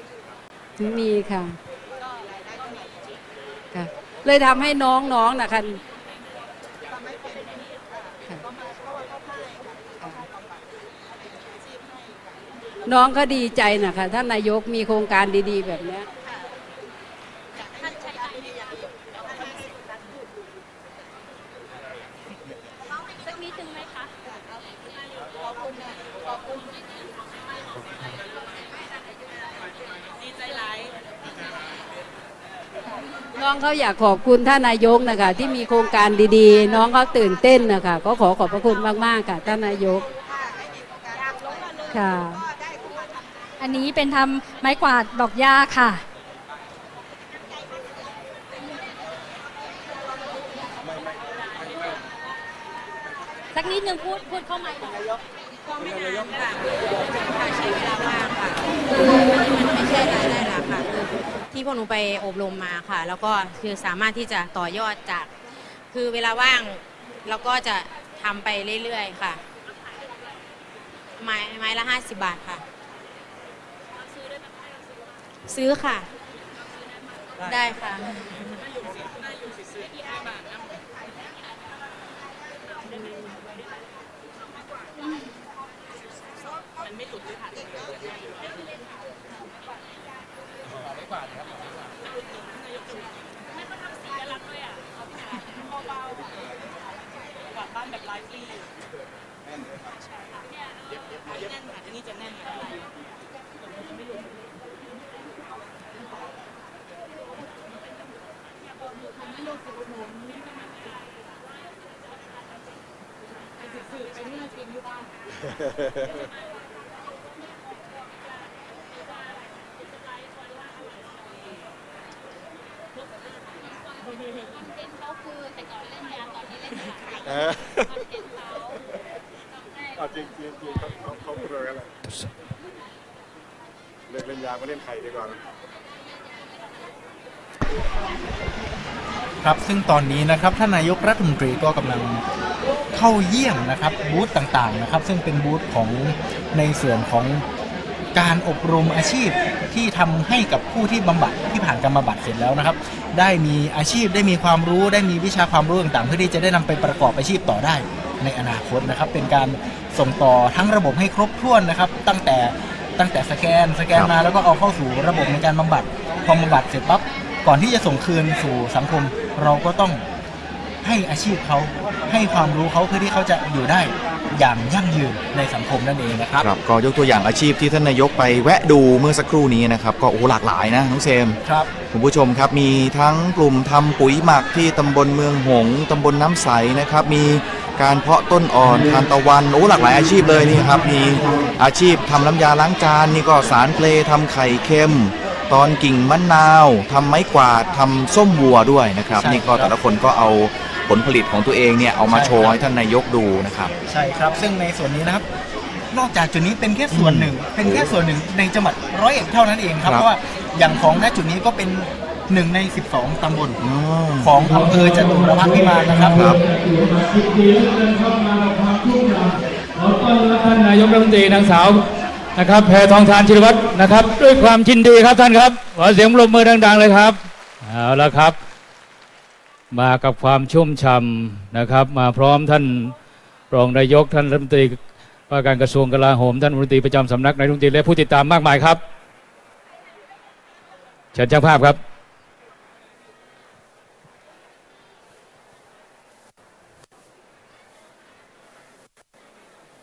มีค่ะค่ะ เลยทำให้น้องๆนะคะค่ะน้องก็ดีใจนะคะท่านนายกมีโครงการดี ๆ แบบเนี้ย สักนิดนึงไหมคะ น้องเขาอยากขอบคุณท่านนายกนะคะที่มีโครงการดีๆ น้องเขาตื่นเต้นนะคะก็ขอขอบพระคุณมากๆค่ะท่านนายกค่ะ อันนี้เป็นทำไม้กวาดดอกหญ้าค่ะ สักนิดนึงพูดพูดเข้ามาหน่อย ก็ไม่นานค่ะค่ะใช้เวลาว่างค่ะคือมันไม่ใช่รายได้หลักค่ะคือที่พวกหนูไปอบรมมาค่ะ แล้วก็คือสามารถที่จะต่อยอดจาก คือเวลาว่างเราก็จะทำไปเรื่อยๆค่ะ ไม้ไม้ละห้าสิบบาทค่ะ ซื้อค่ะ ได้ค่ะ เออเอาจริงจริงจริงเขาเขาเขาพูดอะไรกันแหละเลิกเล่นยามาเล่นไข่ดีกว่า ครับซึ่งตอนนี้นะครับท่านนายกรัฐมนตรีก็กำลัง เข้าเยี่ยมนะครับบูธต่างๆนะครับ ซึ่งเป็นบูธของในส่วนของการอบรมอาชีพที่ทำให้กับผู้ที่บำบัดที่ผ่านการบำบัดเสร็จแล้วนะครับ ได้มีอาชีพได้มีความรู้ได้มีวิชาความรู้ต่างๆ เพื่อที่จะได้นำไปประกอบอาชีพต่อได้ในอนาคตนะครับ เป็นการส่งต่อทั้งระบบให้ครบถ้วนนะครับ ตั้งแต่ตั้งแต่สแกนสแกนมาแล้วก็เอาเข้าสู่ระบบในการบำบัดพอบำบัดเสร็จปั๊บก่อนที่จะส่งคืนสู่สังคมเราก็ต้อง ให้อาชีพเขาให้ความรู้เขาเพื่อที่เขาจะอยู่ได้อย่างยั่งยืนในสังคมนั่นเองนะครับ ครับก็ยกตัวอย่างอาชีพที่ท่านนายกไปแวะดูเมื่อสักครู่นี้นะครับ ก็โอ้โหหลากหลายนะน้องเซมครับคุณผู้ชมครับมีทั้งกลุ่มทำปุ๋ยหมักที่ตำบลเมืองหงส์ตำบลน้ำใสนะครับ มีการเพาะต้นอ่อนทานตะวันโอ้หลากหลายอาชีพเลยนี่ครับมีอาชีพทำน้ำยาล้างจานนี่ก็สารเกลทำไข่เค็มตอนกิ่งมะนาวทำไม้กวาดทำส้มวัวด้วยนะครับใช่นี่ก็ครับแต่ละคนก็เอา ผลผลิตของตัวเองเนี่ยเอามาโชว์ให้ท่านนายกดูนะครับ ใช่ครับ ซึ่งในส่วนนี้นะครับ นอกจากจุดนี้เป็นแค่ส่วนหนึ่ง เป็นแค่ส่วนหนึ่งในจังหวัดร้อยเอ็ดเท่านั้นเองครับ ครับเพราะว่าอย่างของณจุดนี้ก็เป็นหนึ่งใน 12 ตำบลอืมของอำเภอจตุรพักษ์พิมานนะครับครับท่านนายกรัฐมนตรีนางสาวนะครับแพทองทานชินวัตรนะครับ ด้วยความยินดีครับท่านครับขอเสียงปรบมือดัง ๆ เลยครับเอาละครับ มากับความชุ่มช่ำนะครับ มาพร้อมท่านรองนายกท่านรัฐมนตรีว่าการกระทรวงกลาโหมท่านรัฐมนตรีประจำสำนักนายกรัฐมนตรีและผู้ติดตามมากมายครับ เชิญช่างภาพครับ